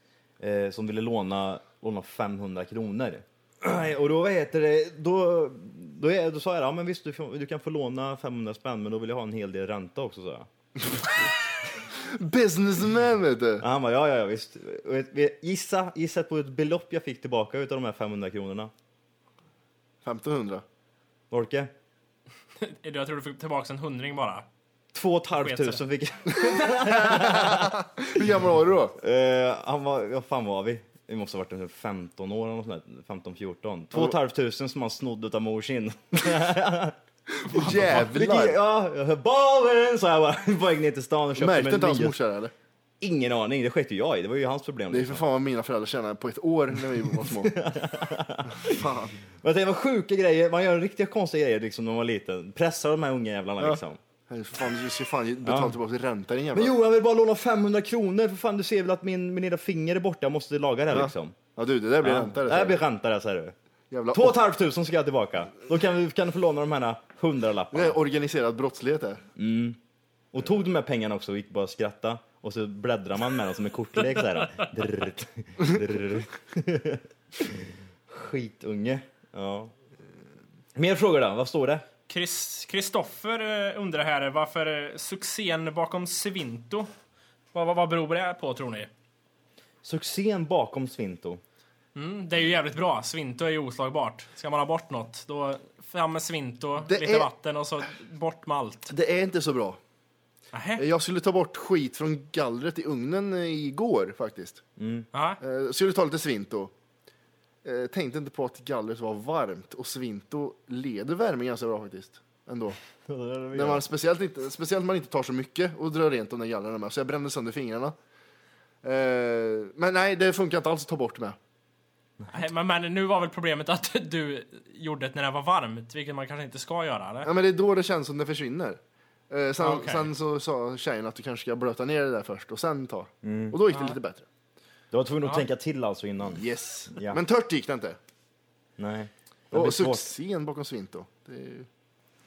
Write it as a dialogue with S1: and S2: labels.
S1: eh, som ville låna, låna 500 kronor. Och då, vad heter det, då, då, är- då sa jag ja men visst du, får- du kan få låna 500 spänn men då vill jag ha en hel del ränta också sa jag.
S2: Businessman, vet du.
S1: Ja, han bara ja ja, ja visst. Och ett- vi- Gissa, gissa på ett belopp jag fick tillbaka utav de här 500 kronorna.
S2: 1500.
S1: Orke?
S3: Jag tror du fick tillbaka en hundring bara.
S1: Två och ett halvt
S3: Sket sig.
S1: tusen fick jag.
S2: Hur gammal var du då?
S1: Eh, han var, vad fan var vi? Vi måste ha varit ungefär 15 år eller något sånt där, 15, 14. Två och ett halvt tusen som han snodde utav morsin.
S2: Jävlar.
S1: Ja, jag hör, Bollen! Så jag bara, på väg ner till stan och köpte mig
S2: Märkte
S1: en
S2: inte hans
S1: nio.
S2: morsa det, eller?
S1: Ingen aning, det sket ju jag i. Det var ju hans problem.
S2: Det är för
S1: liksom.
S2: fan vad mina föräldrar tjänade på ett år när vi var små. fan.
S1: Men det var sjuka grejer, man gör riktiga konstiga grejer liksom när man var liten. Pressar de här unga jävlarna liksom.
S2: Här, för fan, du ska fan betala
S1: Ja.
S2: tillbaka ränta din jävla...
S1: Men Johan vill bara låna 500 kronor, för fan du ser väl att min, min lilla finger är borta, jag måste laga det här liksom.
S2: Ja du, det där blir
S1: Ja.
S2: ränta det.
S1: Det här blir
S2: säger
S1: ränta det, säger du.
S2: jag. Jävla
S1: Två och ett halvt tusen ska jag tillbaka. Då kan, vi, kan du få låna de här
S2: det
S1: hundralapparna.
S2: är organiserad brottslighet där.
S1: Och tog de här pengarna också och gick bara och skratta. Och så bläddrar man med dem som en kortlek så här. Drrrt, drrrt. Skitunge. Ja. Mer frågor då, vad står det?
S3: Chris- Kristoffer eh, undrar här varför eh, succén bakom Svinto, vad, vad, vad beror det på tror ni?
S1: Succén bakom Svinto.
S3: Mm, det är ju jävligt bra. Svinto är ju oslagbart. Ska man ha bort något, då fram med Svinto,
S2: Det
S3: lite
S2: är-
S3: vatten och så bort med allt.
S2: Det är inte så bra.
S3: Nähä?
S2: Jag skulle ta bort skit från gallret i ugnen eh, igår faktiskt.
S3: Aha.
S2: Eh, skulle ta lite svinto. Eh, tänkte inte på att gallret var varmt och svinto leder värme ganska bra faktiskt. Ändå. När man, speciellt, inte, speciellt när man inte tar så mycket och drar rent om den gallren med. Så jag brände sönder fingrarna. Eh, men nej, det funkar inte alls att ta bort med.
S3: Nej, Men, men nu var väl problemet att du gjorde det när det var varmt, vilket man kanske inte ska göra? Eller?
S2: Ja, men det är då det känns som det försvinner. Eh, sen,
S3: Okej.
S2: sen så sa tjejen att du kanske ska blöta ner det där först och sen ta. Och då gick det lite bättre.
S1: Du var tvungen att tänka till alltså innan?
S2: Yes.
S1: Ja.
S2: Men tört gick det inte.
S1: Nej. Det blir
S2: Och
S1: svårt.
S2: succén bakom svinto. Det är ju...